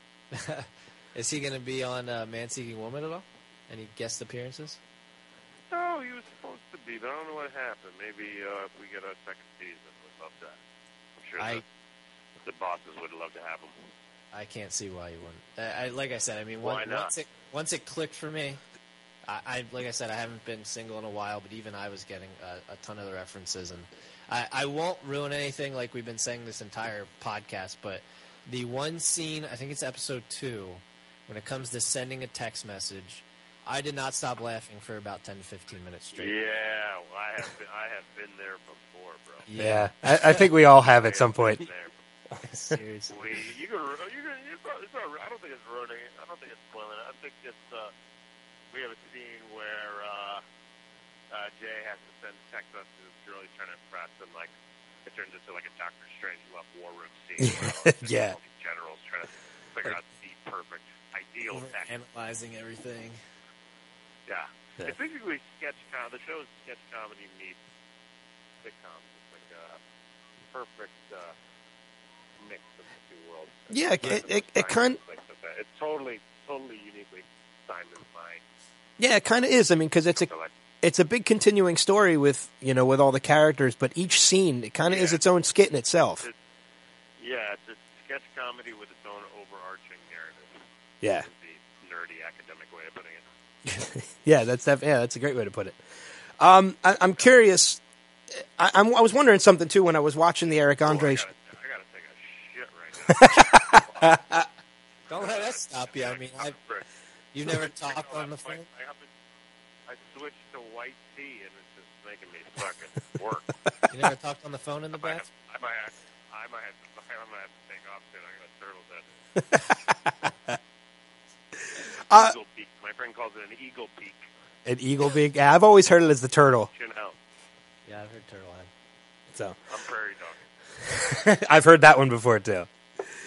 Is he going to be on uh, Man Seeking Woman at all? Any guest appearances? No, he was supposed to be, but I don't know what happened. Maybe uh, if we get a second season, we'd love that. I'm sure I- the, the bosses would love to have him. I can't see why you wouldn't. I, I, like I said, I mean, Why one, not? once it once it clicked for me, I, I like I said, I haven't been single in a while, but even I was getting a, a ton of the references, and I, I won't ruin anything like we've been saying this entire podcast. But the one scene, I think it's episode two, when it comes to sending a text message, I did not stop laughing for about ten to fifteen minutes straight. Yeah, well, I have been, I have been there before, bro. Yeah, I, I think we all have at some point. Been there before. seriously. We, you can, ru- you can, it's not, it's not, I don't think it's ruining it. I don't think it's spoiling it. I think it's, uh, we have a scene where, uh, uh, Jay has to send text messages to this girl he's trying to impress, and, like, it turns into, like, a Doctor Strange love war room scene. Where all these- Yeah. All these generals trying to figure out the perfect, ideal text. Analyzing everything. Yeah. Yeah. It's basically sketch com. The show is sketch comedy meets sitcom. It's like a perfect uh, mix of the two worlds. Yeah, it- it- it Simon's kind- like the best. It's totally, totally uniquely Simon's mind. Yeah, it kind of is. I mean, because it's a So like, it's a big continuing story with you know with all the characters, but each scene it kind of is Yeah. its own skit in itself. yeah, it's a sketch comedy with its own overarching narrative. Yeah, Is the nerdy academic way of putting it. yeah, that's def- yeah, that's a great way to put it. Um, I, I'm curious. I, I'm, I was wondering something too when I was watching the Eric Oh, I, Andre. sh- gotta, I gotta take a shit right Don't let us stop you. now. I mean, I, Frick. you've never I talked know, on the that's why phone. I, haven't, I switched to white tea, and it's just making me fucking work. You never talked on the phone in the I might, bathroom. have, I, might have, I might have to. I might have to take off soon. I got a turtle's head. Uh, eagle beak. My friend calls it an eagle beak. an eagle being. Yeah, I've always heard it as the turtle. You know, Yeah, I've heard turtle head. So I'm prairie dog. I've heard that one before too.